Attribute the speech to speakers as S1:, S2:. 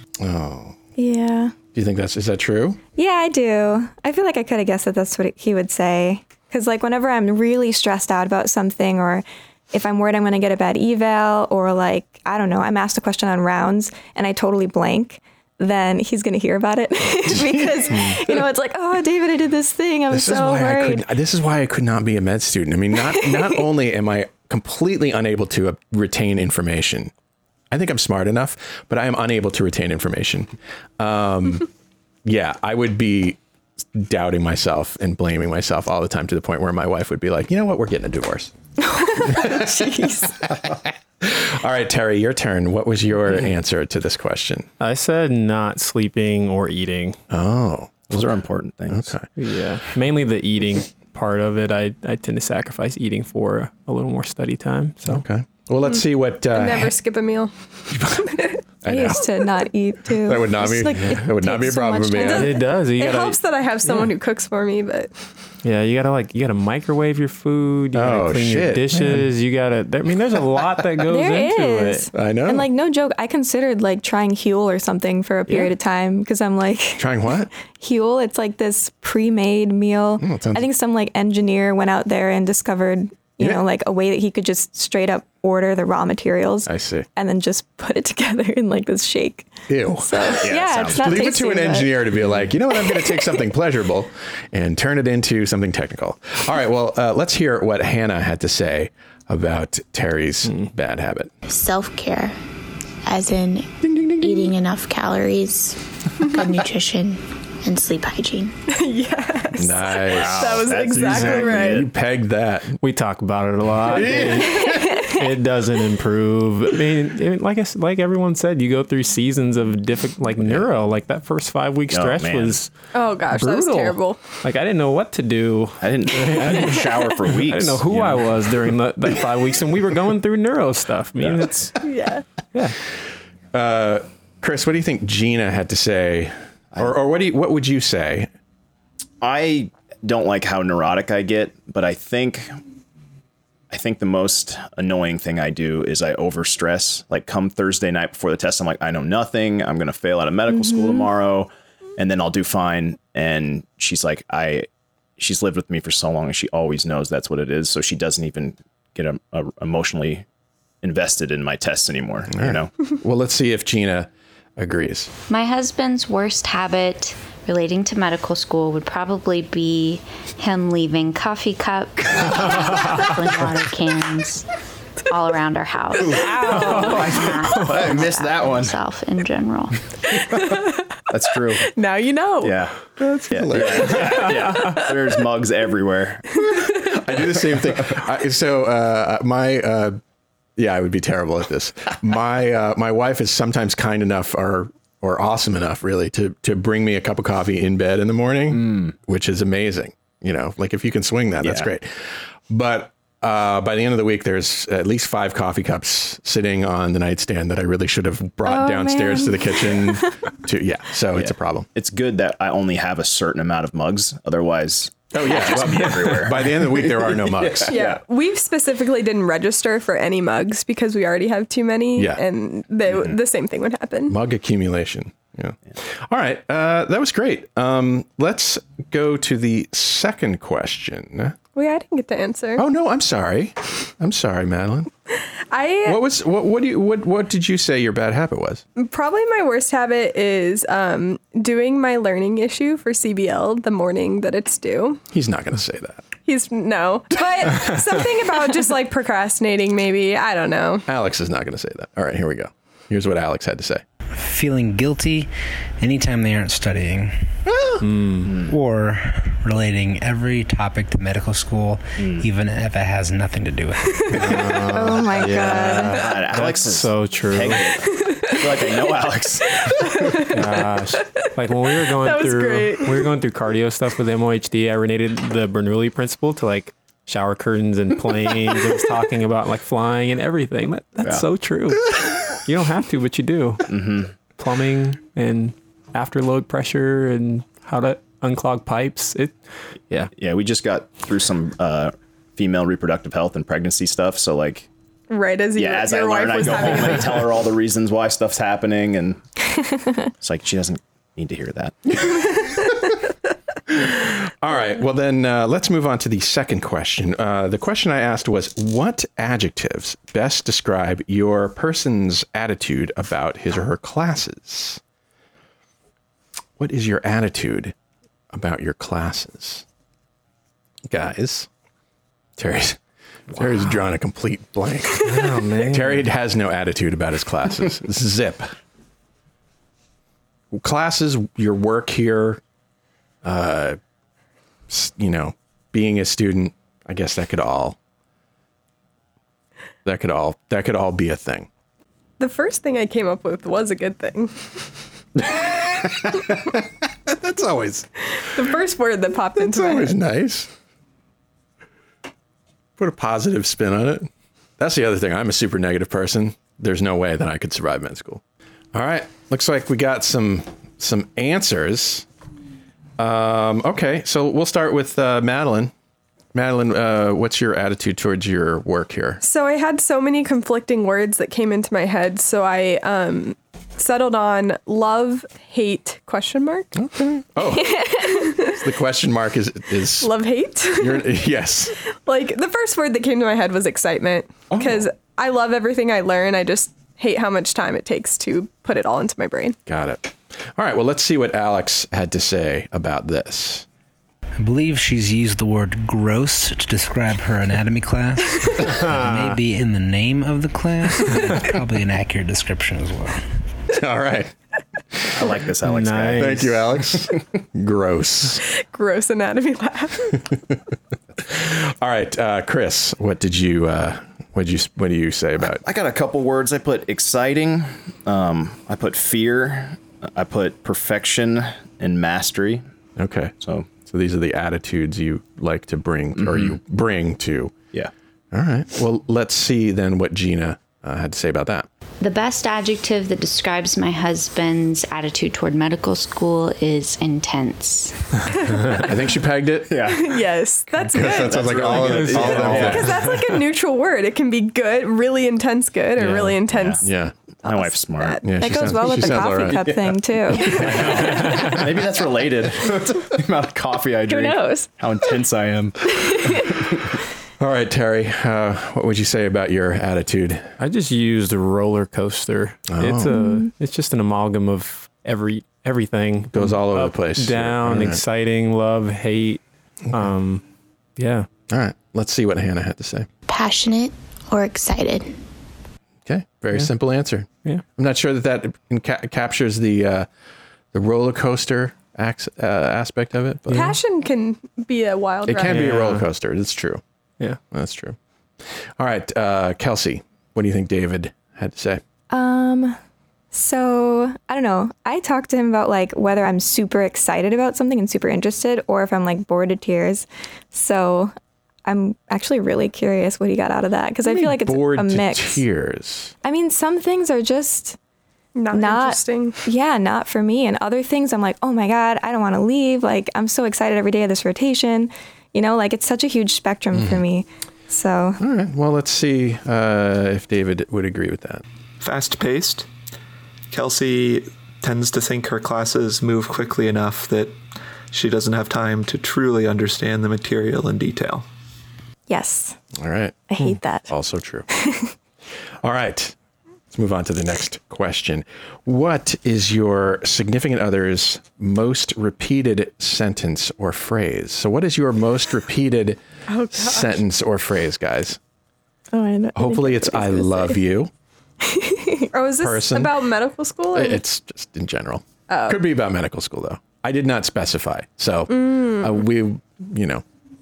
S1: Oh,
S2: Yeah.
S1: do you think that's is that true?
S2: Yeah, I do. I feel like I could have guessed that that's what he would say. Because, like, whenever I'm really stressed out about something, or if I'm worried I'm going to get a bad eval, or like, I don't know, I'm asked a question on rounds and I totally blank, then he's going to hear about it. because, you know, it's like, oh, David, I did this thing. I'm
S1: This
S2: so
S1: is why I
S2: worried.
S1: could. This is why I could not be a med student. I mean, not not only am I completely unable to uh, retain information, I think I'm smart enough, but I am unable to retain information. Um, yeah, I would be doubting myself and blaming myself all the time to the point where my wife would be like, "You know what? We're getting a divorce." all right, Terry, your turn. What was your answer to this question?
S3: I said not sleeping or eating.
S1: Oh,
S4: Those are important things.
S1: okay.
S3: Yeah, mainly the eating part of it. I, I tend to sacrifice eating for a little more study time. So
S1: Okay. Well, let's see what. Uh,
S5: Never skip a meal.
S2: I, used to not eat too.
S1: That would not
S2: It's
S1: be-
S2: it
S1: that would not be a
S2: takes so
S1: problem
S2: much
S1: for me.
S2: time.
S3: it does. You
S5: It
S3: gotta,
S5: helps that I have someone who cooks for me, but
S3: Yeah, you gotta like you gotta microwave your food. You gotta
S1: Oh,
S3: clean
S1: shit,
S3: your dishes. You gotta. I mean, there's a lot that goes
S2: There
S3: into
S2: is.
S3: it.
S1: I know.
S2: And like no joke, I considered like trying Huel or something for a period of time because I'm like
S1: trying what?
S2: Huel, it's like this pre-made meal.
S1: it Mm, sounds-
S2: I think some like engineer went out there and discovered, you
S1: Yeah.
S2: know, like a way that he could just straight up order the raw materials
S1: I see.
S2: and then just put it together in like this shake.
S1: Ew.
S2: So yeah, it's not
S1: Leave it
S2: tasty,
S1: to an
S2: but-
S1: engineer to be like, you know what, I'm going to take something pleasurable and turn it into something technical. All right, well, uh, let's hear what Hannah had to say about Terry's bad habit.
S6: self care, as in eating enough calories, good nutrition, and sleep hygiene.
S1: Nice.
S5: that was exactly, right.
S1: You pegged that.
S3: We talk about it a lot. it, it doesn't improve. I mean, it- like I s like everyone said, you go through seasons of difficult, like neuro. Like that first five week
S4: Oh,
S3: stretch
S4: man.
S3: was
S5: Oh gosh,
S3: brutal.
S5: that was terrible.
S3: Like I didn't know what to do.
S4: I didn't. I didn't shower for weeks.
S3: I didn't know who I was during the, the five weeks, and we were going through neuro stuff. I mean, it's
S5: Yeah.
S1: Uh, Chris, what do you think Gina had to say? Or, or what do you, what would you say?
S4: I don't like how neurotic I get, but I think I think the most annoying thing I do is I overstress. Like come Thursday night before the test, I'm like, I know nothing. I'm gonna fail out of medical school tomorrow, and then I'll do fine. And she's like, I she's lived with me for so long and she always knows that's what it is. So she doesn't even get um uh, emotionally invested in my tests anymore. You know?
S1: Well, let's see if Gina agrees.
S7: My husband's worst habit relating to medical school would probably be him leaving coffee cups, sparkling water cans all around our house.
S4: Oh, I missed that one.
S7: Himself in general.
S4: That's true.
S5: Now you know.
S4: Yeah. Oh. That's yeah. hilarious. Yeah. yeah. There's mugs everywhere.
S1: I do the same thing. I, so uh, my uh, yeah, I would be terrible at this. My uh, my wife is sometimes kind enough or or awesome enough really to to bring me a cup of coffee in bed in the morning, mm. which is amazing. You know, like if you can swing that, yeah. that's great. But uh, by the end of the week, there's at least five coffee cups sitting on the nightstand that I really should have brought oh, downstairs man. to the kitchen. to yeah, so yeah. it's a problem.
S4: It's good that I only have a certain amount of mugs. Otherwise,
S1: Oh yeah, well, be everywhere. By the end of the week, there are no mugs.
S5: Yeah. yeah. we specifically didn't register for any mugs because we already have too many. Yeah. and they, mm-hmm. the same thing would happen.
S1: Mug accumulation. Yeah. yeah. All right, uh, that was great. Um, let's go to the second question.
S5: Wait, I didn't get the answer.
S1: Oh no, I'm sorry. I'm sorry, Madeline.
S5: I
S1: what was what what do you what what did you say your bad habit was?
S5: Probably my worst habit is um, doing my learning issue for CBL the morning that it's due.
S1: He's not going to say that.
S5: He's no, but something about just like procrastinating. Maybe I don't know.
S1: Alex is not going to say that. All right, here we go. Here's what Alex had to say.
S8: Feeling guilty anytime they aren't studying. Mm. Or relating every topic to medical school, mm. even if it has nothing to do with it.
S2: Uh, Hmm. oh my yeah.
S4: God. God. Alex
S3: That's is so true.
S4: like I know Alex.
S3: Gosh. Like when we were going through great. we were going through cardio stuff with MOHD, I related the Bernoulli principle to like shower curtains and planes and was talking about like flying and everything. That, that's yeah. so true. You don't have to, but you do. Mm-hmm. Plumbing and afterload pressure and how to unclog pipes. It, yeah,
S4: yeah. We just got through some uh, female reproductive health and pregnancy stuff. So like,
S5: right as you,
S4: yeah, as I learn, I go home and I tell her all the reasons why stuff's happening, and it's like she doesn't need to hear
S1: that. all right. Well, then uh, let's move on to the second question. Uh, the question I asked was, "What adjectives best describe your person's attitude about his or her classes?" What is your attitude about your classes, guys. Terry's wow. Terry's drawn a complete blank. oh, Terry has no attitude about his classes. Zip. Classes, your work here, uh, you know, being a student. I guess that could all. That could all. That could all be a thing.
S5: The first thing I came up with was a good thing.
S1: That's always
S5: the first word that popped
S1: That's
S5: into my
S1: always
S5: head.
S1: nice. Put a positive spin on it. That's the other thing. I'm a super negative person. There's no way that I could survive med school. All right. Looks like we got some some answers. Um, okay, so we'll start with uh, Madeline. Madeline, uh, what's your attitude towards your work here?
S5: So I had so many conflicting words that came into my head. So I um, settled on love hate question mark
S1: okay oh so the question mark is is
S5: love hate
S1: yes
S5: like the first word that came to my head was excitement because oh. i love everything i learn i just hate how much time it takes to put it all into my brain
S1: got it all right well let's see what alex had to say about this
S8: I believe she's used the word gross to describe her anatomy class. Maybe in the name of the class, probably an accurate description as well.
S1: All right.
S4: I like this, Alex. Nice.
S1: Thank you, Alex. Gross.
S5: Gross anatomy lab.
S1: All right, uh, Chris. What did you? Uh, what did you? What do you say about? It?
S4: I got a couple words. I put exciting. Um, I put fear. I put perfection and mastery.
S1: Okay.
S4: So.
S1: So these are the attitudes you like to bring, mm-hmm. or you bring to.
S4: Yeah.
S1: All right. Well, let's see then what Gina uh, had to say about that.
S7: The best adjective that describes my husband's attitude toward medical school is intense.
S1: I think she pegged it.
S4: Yeah.
S5: yes, that's good.
S1: That sounds that's like really all, good. Of, all yeah.
S5: of it. Because that's like a neutral word. It can be good, really intense good, or yeah. really intense.
S1: Yeah.
S4: yeah. My wife's smart.
S2: That, yeah, that goes sounds, well with the coffee right. cup thing too.
S4: Maybe that's related. the amount of coffee I drink.
S5: Who knows?
S4: How intense I am.
S1: All right, Terry, uh, what would you say about your attitude?
S3: I just used a roller coaster. Oh. It's a it's just an amalgam of every everything
S1: goes all over Up, the place.
S3: Down, right. exciting, love, hate. Okay. Um, yeah.
S1: All right, let's see what Hannah had to say.
S6: Passionate or excited?
S1: Okay, very yeah. simple answer.
S3: Yeah,
S1: I'm not sure that that ca- captures the. Uh, the roller coaster ax, uh, aspect of it.
S5: Passion can be a wild.
S1: it
S5: ride.
S1: can be a roller coaster. It's true.
S3: Yeah,
S1: that's true. All right, uh, Kelsey, what do you think David had to say?
S2: Um, so I don't know. I talked to him about like whether I'm super excited about something and super interested, or if I'm like bored to tears. So I'm actually really curious what he got out of that because I feel like it's
S1: bored
S2: a mix.
S1: to tears.
S2: I mean, some things are just
S5: not, interesting.
S2: Yeah, not for me. And other things, I'm like, oh my god, I don't want to leave. Like, I'm so excited every day of this rotation. You know, like it's such a huge spectrum for
S4: Mm-hmm.
S1: Mhm.
S2: me. So
S1: All right. Well, let's see uh, if David would agree with that.
S9: Fast paced. Kelsey tends to think her classes move quickly enough that she doesn't have time to truly understand the material in detail.
S2: yes,
S1: All right.
S2: I hate that.
S1: Also true. All right. Let's move on to the next question. What is your significant other's most repeated sentence or phrase? So, what is your most repeated
S5: Oh, gosh.
S1: sentence or phrase, guys?
S5: Oh, I know.
S1: Hopefully, it's I love you.
S5: oh, is this
S1: person.
S5: about medical school? or-
S1: It's just in general.
S5: Oh.
S1: Could be about medical school, though. I did not specify. So,
S5: Mm.
S1: uh, we, you know,